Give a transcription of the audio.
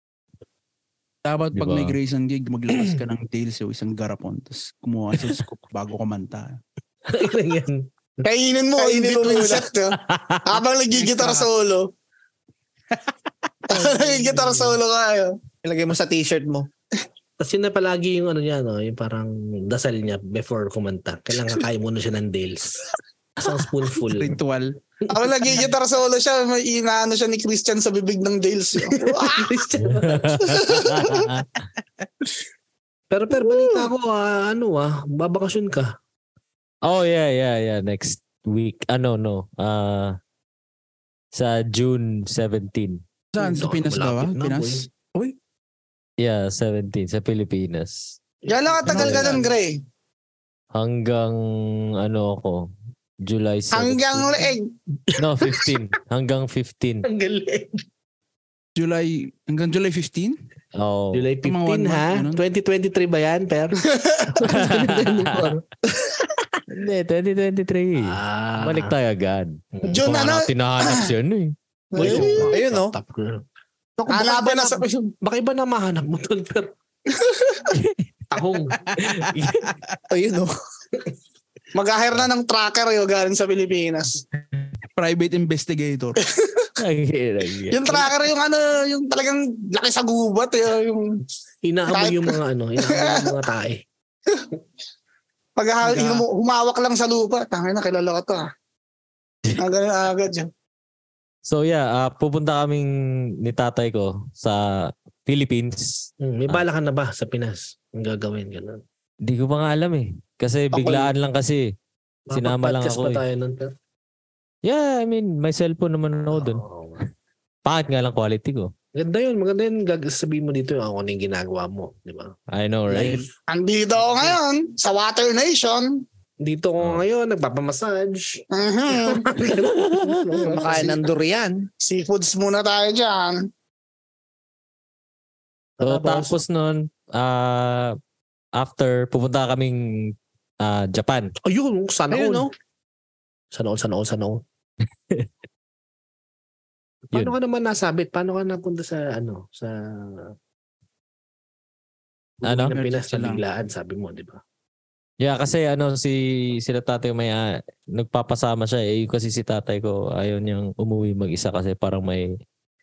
Dapat pag Diba? may Grace ang gig, maglabas ka ng Dales yung isang garapon. Tapos kumuha ka sa scoop bago kumanta. Ganun yan. Kainin mo, Kainin kainin mo mo yung set yun. Habang nagigitara solo. nagigitara solo ka yun. Ilagay mo sa t-shirt mo. Tapos yun na palagi yung ano niya, no? yung parang dasal niya before kumanta. Kailangan kaya muna siya ng dales. Isang spoonful. Ritual. Ako nagigitara solo siya, may inaano siya ni Christian sa bibig ng Dales. yun. pero pero balita ko, ah, ano ah, babakasyon ka. oh, yeah, yeah, yeah. Next week. Ano, no. ah sa June 17. Saan? Malapit Sa Pinas ba? ba? na, boy. Pinas? Yeah, 17 sa Pilipinas. Gano'ng katagal ka nun, Gray? Hanggang ano ako, July 17. Hanggang leeg. No, 15. Hanggang 15. Ang galing. July, hanggang July 15? Oh. July Yung mga one 15 ha? month, 2023 ba yan, Per? Hindi, 2023. ah. Balik tayo agad. June, Baka ano? natin nahanap siya ano eh. Uy, Ayun, yung- ayun, no? Top girl. Naku, baka, iba Hanapin na na, sa... baka iba na mahanap mo doon, pero... Tahong. Ayun, no? oh. Mag-hire na ng tracker yung galing sa Pilipinas. Private investigator. Ang hirang yan. Yung tracker yung ano, yung talagang laki sa gubat. Yung, yung Inaamoy Kahit- yung mga ano, inaamoy yung mga tae. pag ha- Hangga- humu- humawak lang sa lupa. Tangin na, kilala ko to ah. Ang ganun agad yun. So yeah, ah, pupunta kaming ni tatay ko sa Philippines. Hmm, may bala ka na ba sa Pinas? Ang gagawin, ganun. Di ko pa nga alam eh. Kasi Ako- biglaan lang kasi. Sinama lang Makapag-podcast pa ako eh. tayo nun, pero... Yeah, I mean, may cellphone naman ako doon. Oo. Pangit nga lang quality ko. Maganda yun. Maganda yun. Gag- sabihin mo dito yung ako na yung ginagawa mo. Di ba? I know, right? Live. Andito ako ngayon sa Water Nation. Dito ko Oh. ngayon, nagpapamassage. Mhm. Makain ng durian. Seafoods muna tayo dyan. So, Tapos, tapos nun, ah, after, pupunta kaming ah, Japan. ayun, oh, sana Ayun, all. no? Sana all, sana all, sana all. Paano Yun. ka naman nasabit? Paano ka napunta sa ano? Sa... Na Ano? Pinas Emergency na lang. biglaan, sabi mo, di ba? Yeah, kasi ano, si sila tatay may ah, nagpapasama siya. Eh, kasi si tatay ko, ayaw niyang umuwi mag-isa kasi parang may